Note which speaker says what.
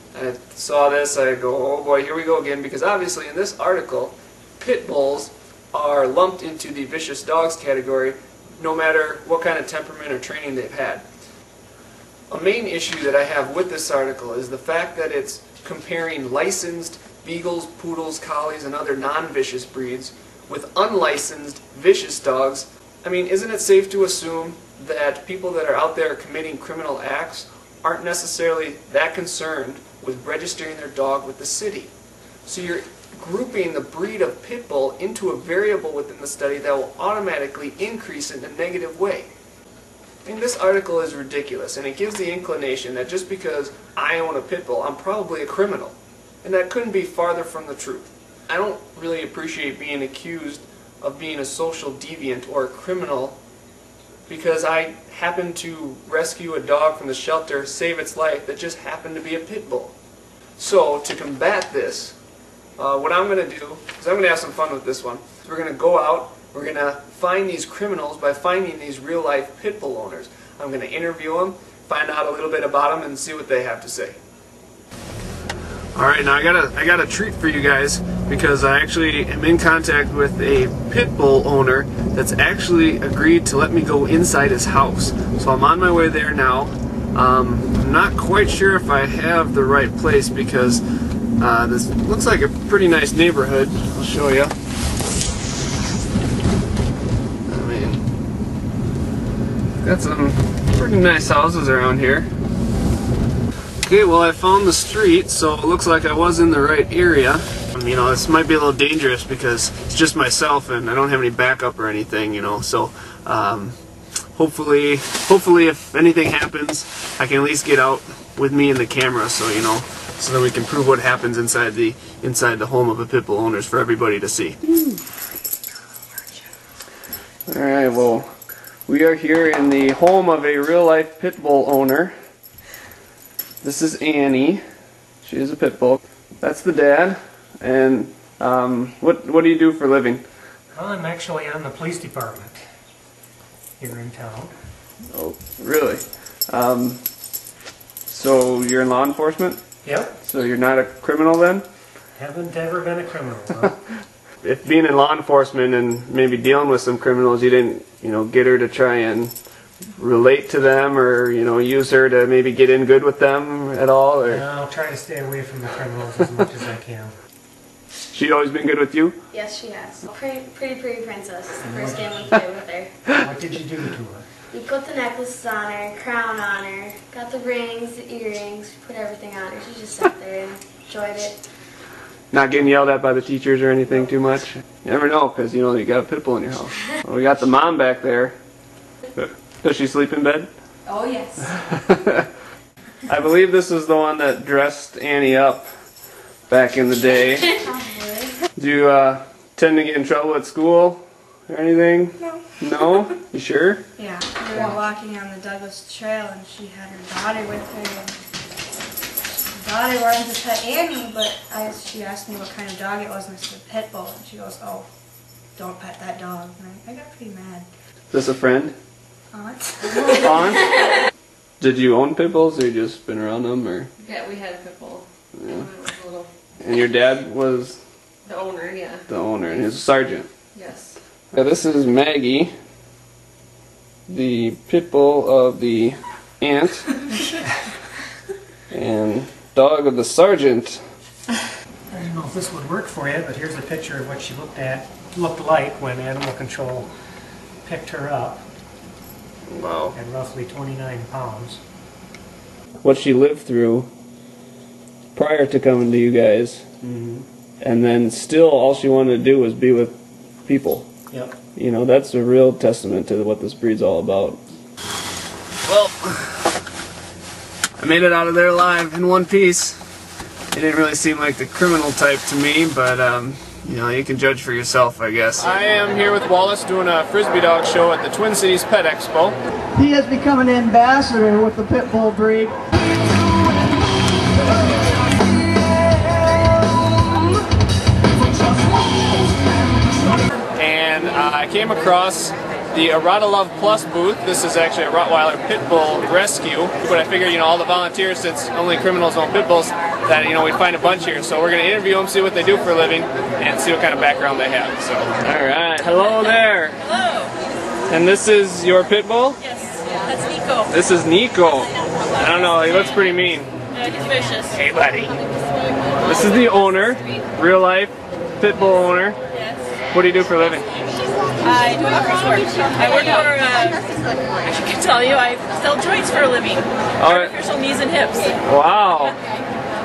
Speaker 1: I saw this, I go, oh boy, here we go again, because obviously in this article, pit bulls are lumped into the vicious dogs category no matter what kind of temperament or training they've had. A main issue that I have with this article is the fact that it's comparing licensed beagles, poodles, collies, and other non-vicious breeds with unlicensed vicious dogs. I mean, isn't it safe to assume that people that are out there committing criminal acts aren't necessarily that concerned with registering their dog with the city? So you're grouping the breed of pit bull into a variable within the study that will automatically increase in a negative way. I mean, this article is ridiculous, and it gives the inclination that just because I own a pit bull, I'm probably a criminal. And that couldn't be farther from the truth. I don't really appreciate being accused of being a social deviant or a criminal because I happened to rescue a dog from the shelter, save its life, that just happened to be a pit bull. So, to combat this, uh, what I'm going to do is I'm going to have some fun with this one. So we're going to go out, we're going to find these criminals by finding these real-life pit bull owners. I'm going to interview them, find out a little bit about them, and see what they have to say. All right, now I got a I got a treat for you guys because I actually am in contact with a pit bull owner that's actually agreed to let me go inside his house. So I'm on my way there now. Um, I'm not quite sure if I have the right place because uh, this looks like a pretty nice neighborhood. I'll show you. I mean, got some pretty nice houses around here. Okay, well I found the street, so it looks like I was in the right area. You know, this might be a little dangerous because it's just myself and I don't have any backup or anything, you know, so um, hopefully, hopefully if anything happens, I can at least get out with me and the camera so, you know, so that we can prove what happens inside the inside the home of a pit bull owners for everybody to see. Alright, well, we are here in the home of a real-life pit bull owner. This is Annie. She is a pit bull. That's the dad. And um, what what do you do for a living?
Speaker 2: I'm actually on the police department here in town.
Speaker 1: Oh, really? Um, so you're in law enforcement?
Speaker 2: Yep,
Speaker 1: So you're not a criminal then?
Speaker 2: haven't ever been a criminal. huh?
Speaker 1: If being in law enforcement and maybe dealing with some criminals, you didn't, you know, get her to try and relate to them or, you know, use her to maybe get in good with them at all? Or
Speaker 2: I'll try to stay away from the criminals as much as I can.
Speaker 1: she always been good with you?
Speaker 3: Yes, she has. Pretty, pretty, pretty princess. The first game we played with her.
Speaker 2: What did you do to her?
Speaker 3: We put the necklaces on her, crown on her, got the rings, the earrings, put everything on her. She just sat there and enjoyed it.
Speaker 1: Not getting yelled at by the teachers or anything too much? You never know because, you know, you got a pit bull in your house. Well, we got the mom back there. Does she sleep in bed?
Speaker 3: Oh, yes.
Speaker 1: I believe this is the one that dressed Annie up back in the day. Do you uh, tend to get in trouble at school or anything?
Speaker 4: No.
Speaker 1: No? You sure?
Speaker 4: Yeah, we were walking on the Douglas Trail and she had her daughter with her. And her daughter wanted to pet Annie, but I, she asked me what kind of dog it was and I said pit bull. And she goes, oh, don't pet that dog. And I, I got pretty mad.
Speaker 1: Is this a friend?
Speaker 4: Aunt?
Speaker 1: On? Did you own pit bulls or you just been around them or?
Speaker 5: Yeah, we had a pit bull.
Speaker 1: Yeah.
Speaker 5: When I was little.
Speaker 1: And your dad was
Speaker 5: The owner, yeah.
Speaker 1: the owner and he's a sergeant.
Speaker 5: Yes.
Speaker 1: Yeah, this is Maggie, the pit bull of the aunt, and dog of the sergeant.
Speaker 2: I don't know if this would work for you, but here's a picture of what she looked at, looked like when animal control picked her up
Speaker 1: Wow.
Speaker 2: at roughly 29 pounds.
Speaker 1: What she lived through prior to coming to you guys, and then still all she wanted to do was be with people.
Speaker 2: Yep.
Speaker 1: You know, that's a real testament to what this breed's all about. Well, I made it out of there alive in one piece. It didn't really seem like the criminal type to me, but um, you know, you can judge for yourself, I guess. I am here with Wallace doing a Frisbee dog show at the Twin Cities Pet Expo.
Speaker 6: He has become an ambassador with the pit bull breed.
Speaker 7: And uh,
Speaker 1: I came across the A Rotta Love Plus booth. This is actually a Rottweiler Pit Bull rescue, but I figured, you know, all the volunteers, since only criminals own pit bulls, that, you know, we'd find a bunch here. So we're going to interview them, see what they do for a living, and see what kind of background they have. So, all right. Hello there.
Speaker 7: Hello.
Speaker 1: And this is your pit bull?
Speaker 7: Yes, that's Nico.
Speaker 1: This is Nico. I don't know, he looks pretty mean.
Speaker 7: Yeah, he's vicious.
Speaker 1: Hey, buddy. This is the owner, real life pit bull owner.
Speaker 7: Yes.
Speaker 1: What do you do for a living?
Speaker 7: I do office work. I work for, uh, I can tell you, I sell joints for a living.
Speaker 1: All right.
Speaker 7: Artificial knees and hips.
Speaker 1: Wow.